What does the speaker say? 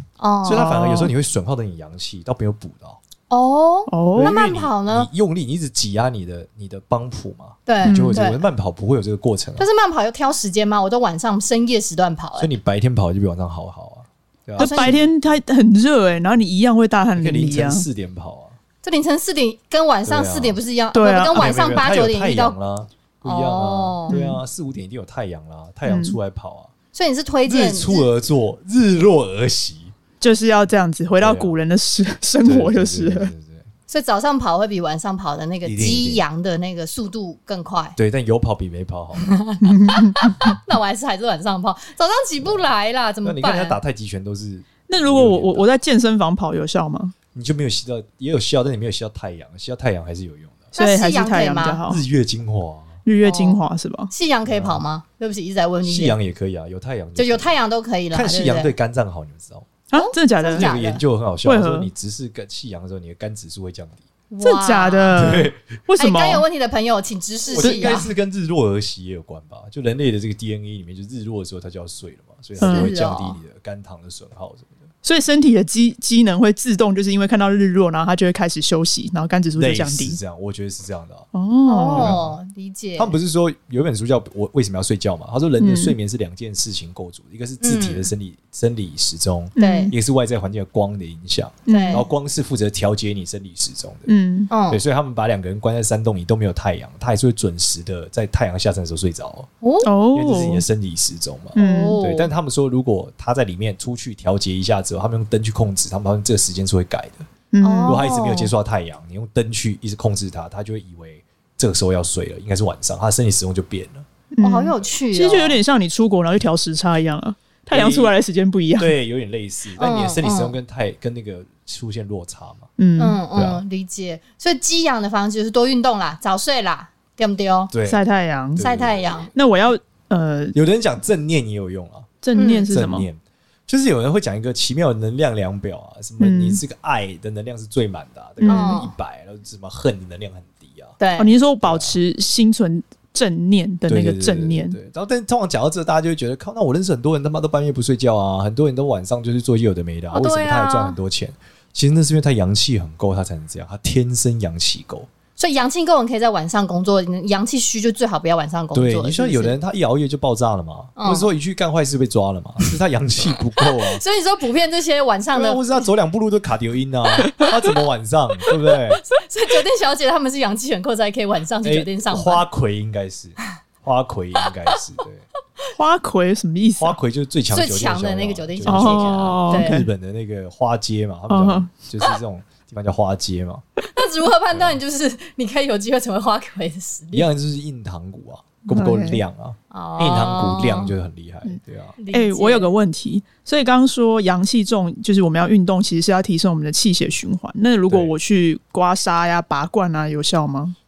所以哦它反而有时候你会损耗到你阳气，倒没有补到。哦，哦那因为你慢跑呢？你用力，你一直挤压你的你的帮浦嘛，对你哎就会有这个嗯对。慢跑不会有这个过程啊、但是慢跑又挑时间吗？我都晚上深夜时段跑，所哎以，你白天跑就比晚上好好啊，对吧、就白天它很热哎，然后你一样会大汗你可以淋凌漓晨啊。四点跑啊，这凌晨四点跟晚上对啊四点不是一样？对啊不跟晚上没有没有八它有九点太遇到阳，啦，不一样啊，哦对啊，四五点一定有太阳啦，太阳出来跑啊，所以你是推荐日出而作，日落而息， 就是要这样子，回到对啊古人的生生对活就是对了对对对对所以早上跑会比晚上跑的那个一定一激定扬的那个速度更快。对，但有跑比没 跑好。那我还是还是晚上跑，早上起不来啦，怎么那你看办人家？打太极拳都是，那如果我有点我我在健身房跑有效吗？你就没有吸到，也有吸到，但你没有吸到太阳，吸到太阳还是有用的，所以还是夕阳可太以阳比较吗好，日月精华啊，日月精华是吧？夕阳可以跑吗？对不起，一直在问你夕，阳也可以啊，有太阳哦就有行太阳都可以了嘛，看对夕不阳对对？肝脏好，你们知道吗？啊，真的假的哦真？的假有研究很好笑，为他何说你直视肝夕阳的时候，你的肝指数会降低。真的假哇？ 的？为什哎，么？刚有问题的朋友，请直视我觉得应夕该阳。是跟日落而息也有关吧，就人类的这个 DNA 里面，就日落的时候它就要睡了嘛，所以它嗯就会降低你的肝糖的损耗什么的。所以身体的机机能会自动，就是因为看到日落，然后它就会开始休息，然后肝指数就类降似低。这样，我觉得是这样的啊、哦，哦，理解。嗯他们不是是说有一本书叫《我为什么要睡觉》嘛？他说嗯人的睡眠是两件事情构筑，一个是自体的生理、生理时钟，对一个是外在环境的光的影响。对然后光是负责调节你生理时钟的，嗯，嗯对，所以他们把两个人关在山洞里都没有太阳，他还是会准时的在太阳下山的时候睡着哦，哦哦因为这是你的生理时钟嘛。嗯，对，但他们说，如果他在里面出去调节一下之后，他们用灯去控制，他们发现这个时间是会改的。嗯哦如果他一直没有接触到太阳，你用灯去一直控制他，他就会以为这个时候要睡了，应该是晚上，他的生理时钟就变了。哦好有趣哦，其实就有点像你出国然后去调时差一样啊，太阳出来的时间不一样。对，有点类似，但你的生理时钟嗯跟太跟那个出现落差嘛。嗯，嗯对啊嗯，理解。所以激扬的方式就是多运动啦，早睡啦，对不对？对，晒太阳。对晒太阳，那我要呃，有的人讲正念也有用啊，正念是什正么？念就是有人会讲一个奇妙的能量量表啊，什么嗯你这个爱的能量是最满的、啊，大概嗯一百，然后什么恨的能量很低啊。对哦，，你是说保持心存正念的那对个对对正念对，对对然后但通常讲到这，大家就会觉得靠，那我认识很多人他妈都半夜不睡觉啊，很多人都晚上就是做有的没的、哦为什对么他啊还赚很多钱？其实那是因为他阳气很够，他才能这样，他天生阳气够。所以阳气够，你可以在晚上工作；阳气虚，就最好不要晚上工作。对，你是说不是有的，人他一熬夜就爆炸了嘛，嗯。或者说一去干坏事被抓了嘛，是他阳气不够啊所以你说普遍 这些晚上对的啊，，或者他走两步路都卡丢音啊，他怎么晚上对不 对？所以酒店小姐她们是阳气很够，才可以晚上去酒店上诶哎班。花魁应该是，花魁应该是对，花魁什么意思花啊？魁就是最强最酒店啊强的小那个姐酒店就小是姐哦对日本的那个花街嘛，他们嗯哼讲就是这种地方叫花街 嘛，那如何判断？就是你可以有机会成为花魁的实一力。样就是硬糖骨啊，够不够嗯 OK 亮啊？哦硬糖骨亮就很厉害，对啊。理哎、解我有个问题，所以刚刚说阳气重，就是我们要运动，其实是要提升我们的气血循环。那如果对我去刮痧呀、拔罐啊，有效吗？